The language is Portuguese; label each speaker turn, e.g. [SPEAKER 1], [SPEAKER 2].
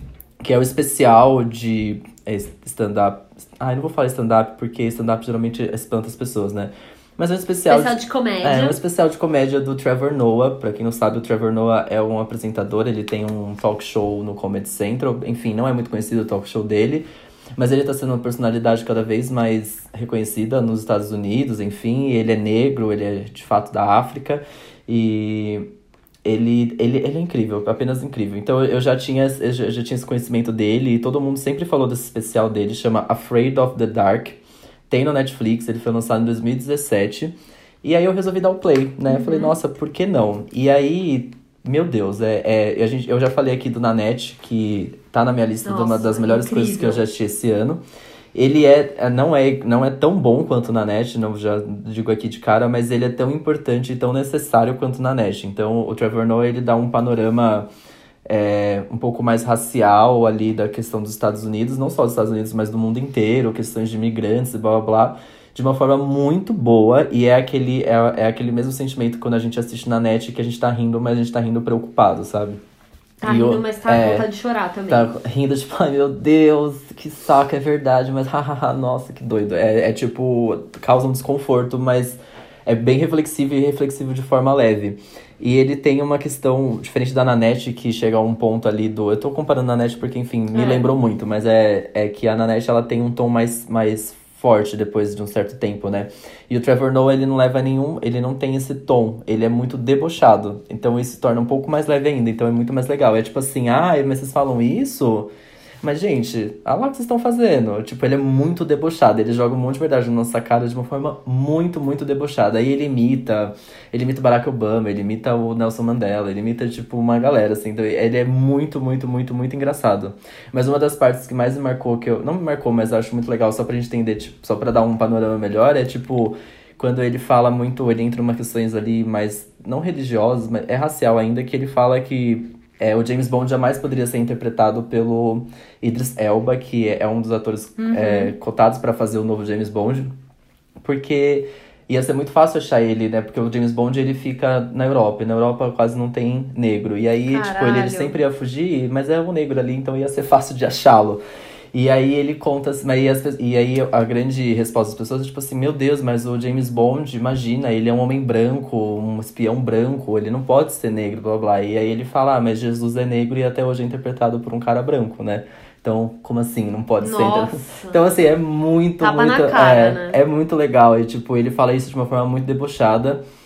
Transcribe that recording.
[SPEAKER 1] que é o especial de é, stand-up. Ai, não vou falar stand-up, porque stand-up geralmente espanta as pessoas, né? Mas é um especial.
[SPEAKER 2] Especial de comédia.
[SPEAKER 1] É, um especial de comédia do Trevor Noah. Pra quem não sabe, o Trevor Noah é um apresentador, ele tem um talk show no Comedy Central. Enfim, não é muito conhecido o talk show dele. Mas ele tá sendo uma personalidade cada vez mais reconhecida nos Estados Unidos, enfim. Ele é negro, ele é de fato da África. E ele, ele, ele é incrível, apenas incrível. Então eu já tinha, eu já, eu já tinha esse conhecimento dele e todo mundo sempre falou desse especial dele, chama Afraid of the Dark. Tem no Netflix, ele foi lançado em 2017. E aí eu resolvi dar o play, né?
[SPEAKER 2] Uhum.
[SPEAKER 1] Falei, nossa, por que não? E aí, meu Deus, é, é, a gente, eu já falei aqui do Nanette, que tá na minha lista de uma
[SPEAKER 2] Nossa,
[SPEAKER 1] das melhores coisas que eu
[SPEAKER 2] incrível.
[SPEAKER 1] já assisti esse ano. Ele é, é- não é, não é tão bom quanto na net, não já digo aqui de cara, mas ele é tão importante e tão necessário quanto na net. Então, o Trevor Noah ele dá um panorama é, um pouco mais racial ali da questão dos Estados Unidos, não só dos Estados Unidos, mas do mundo inteiro, questões de imigrantes e blá blá blá, de uma forma muito boa. E é aquele, é, é aquele mesmo sentimento quando a gente assiste na net que a gente tá rindo, mas a gente tá rindo preocupado, sabe?
[SPEAKER 2] Tá
[SPEAKER 1] E o-
[SPEAKER 2] rindo, mas tá
[SPEAKER 1] é.
[SPEAKER 2] com vontade de chorar também.
[SPEAKER 1] Tá rindo, tipo, ai meu Deus, que saco, é verdade, mas hahaha, nossa, que doido. É, é tipo, causa um desconforto, mas é bem reflexivo e reflexivo de forma leve. E ele tem uma questão diferente da Nanette, que chega a um ponto ali do. Eu tô comparando a Nanette porque, enfim, me
[SPEAKER 2] É.
[SPEAKER 1] lembrou muito, mas é, é que a Nanette ela tem um tom mais, mais forte depois de um certo tempo, né? E o Trevor Noah, ele não leva nenhum, ele não tem esse tom, ele é muito debochado. Então isso torna um pouco mais leve ainda, então é muito mais legal. É tipo assim, ah, mas vocês falam isso? Mas, gente, olha lá o que vocês estão fazendo. Tipo, ele é muito debochado. Ele joga um monte de verdade na nossa cara de uma forma muito, muito debochada. Aí ele imita. Ele imita o Barack Obama, ele imita o Nelson Mandela, ele imita, tipo, uma galera, assim. Então, ele é muito, muito, muito, muito engraçado. Mas uma das partes que mais me marcou, que eu. Não me marcou, mas eu acho muito legal, só pra gente entender, tipo, só pra dar um panorama melhor, é tipo. Quando ele fala muito, ele entra em umas questões ali mais. Não religiosas, mas é racial ainda, que ele fala que. É, o James Bond jamais poderia ser interpretado pelo Idris Elba, que é um dos atores é, cotados pra fazer o novo James Bond, porque Ia ser muito fácil achar ele, né? Porque o James Bond ele fica na Europa. E na Europa quase não tem negro. E aí, tipo, ele, ele
[SPEAKER 2] Caralho.
[SPEAKER 1] sempre ia fugir, mas é um negro ali, então ia ser fácil de achá-lo. E aí ele conta, assim, mas e, as pe- e aí a grande resposta das pessoas é tipo assim, meu Deus, mas o James Bond, imagina, ele é um homem branco, um espião branco, ele não pode ser negro, blá blá. E aí ele fala, ah, mas Jesus é negro e até hoje é interpretado por um cara branco, né? Então, como assim? Não pode ser. inter-
[SPEAKER 2] Nossa.
[SPEAKER 1] então, assim, é muito,
[SPEAKER 2] Tapa na
[SPEAKER 1] muito.
[SPEAKER 2] cara,
[SPEAKER 1] é,
[SPEAKER 2] né?
[SPEAKER 1] é muito legal. E, tipo, ele fala isso de uma forma muito debochada.